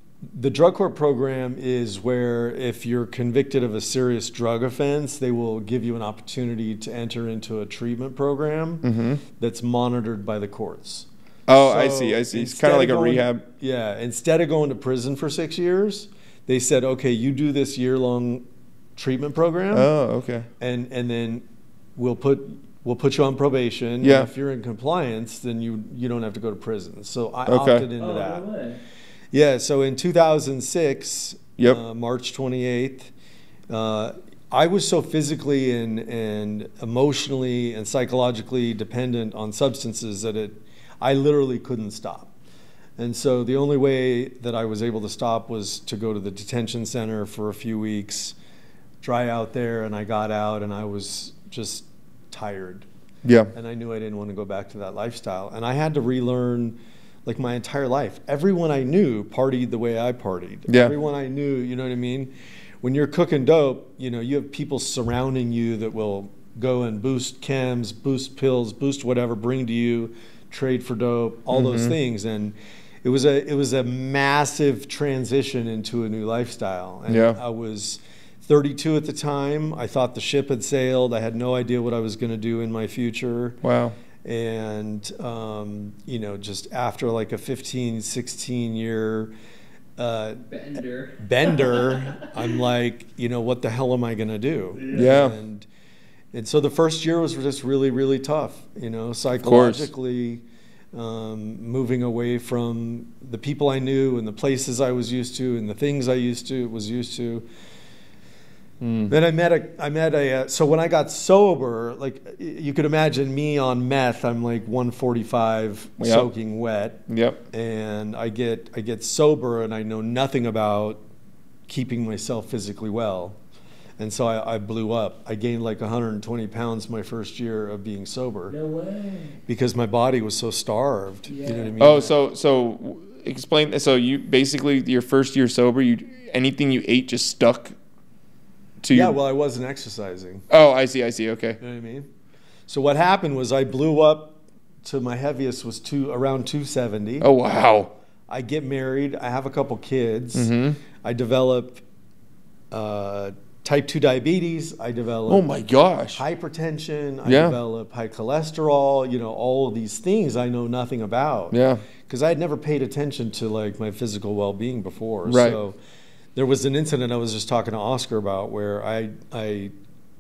the drug court program is where if you're convicted of a serious drug offense, they will give you an opportunity to enter into a treatment program mm-hmm. that's monitored by the courts. Oh, I see. I see. It's kind of like a going- rehab. Yeah, instead of going to prison for six years, they said, okay, you do this year long treatment program, Oh, okay. and and then we'll put we'll put you on probation. and Yeah. if you're in compliance, then you you don't have to go to prison. So I Okay. opted into oh, that. no way. Yeah, so in 2006, Yep. uh, March 28th, uh, I was so physically and, and emotionally and psychologically dependent on substances that it, I literally couldn't stop. And so the only way that I was able to stop was to go to the detention center for a few weeks, dry out there, and I got out and I was just tired Yeah. and I knew I didn't want to go back to that lifestyle. And I had to relearn like my entire life. Everyone I knew partied the way I partied. Yeah. Everyone I knew, you know what I mean? When you're cooking dope, you know, you have people surrounding you that will go and boost chems, boost pills, boost whatever, bring to you, trade for dope, all Mm-hmm. those things. And it was a it was a massive transition into a new lifestyle. And Yeah. I was 32 at the time. I thought the ship had sailed. I had no idea what I was going to do in my future. Wow. And, um, you know, just after like a 15, 16 year uh, Bender. bender, I'm like, you know, what the hell am I going to do? Yeah. And, and so the first year was just really, really tough, you know, psychologically, um, moving away from the people I knew and the places I was used to and the things I used to was used to. Mm. Then I met a, I met a, uh, so when I got sober, like you could imagine me on meth, I'm like 145 Yep. soaking wet Yep. and I get, I get sober and I know nothing about keeping myself physically well. And so I, I blew up. I gained like 120 pounds my first year of being sober No way. because my body was so starved. Yeah. You know what I mean? Oh, so so explain. So you basically your first year sober, you anything you ate just stuck to you? yeah, your. well, I wasn't exercising. oh, I see. I see. Okay. You know what I mean? So what happened was I blew up to my heaviest was two around 270. Oh wow. I get married. I have a couple kids. Mm-hmm. I develop uh, type 2 diabetes. I develop Oh my gosh. hypertension. I Yeah. develop high cholesterol. You know, all of these things I know nothing about. Yeah. Because I had never paid attention to like my physical well being before. Right. So there was an incident I was just talking to Oscar about where I I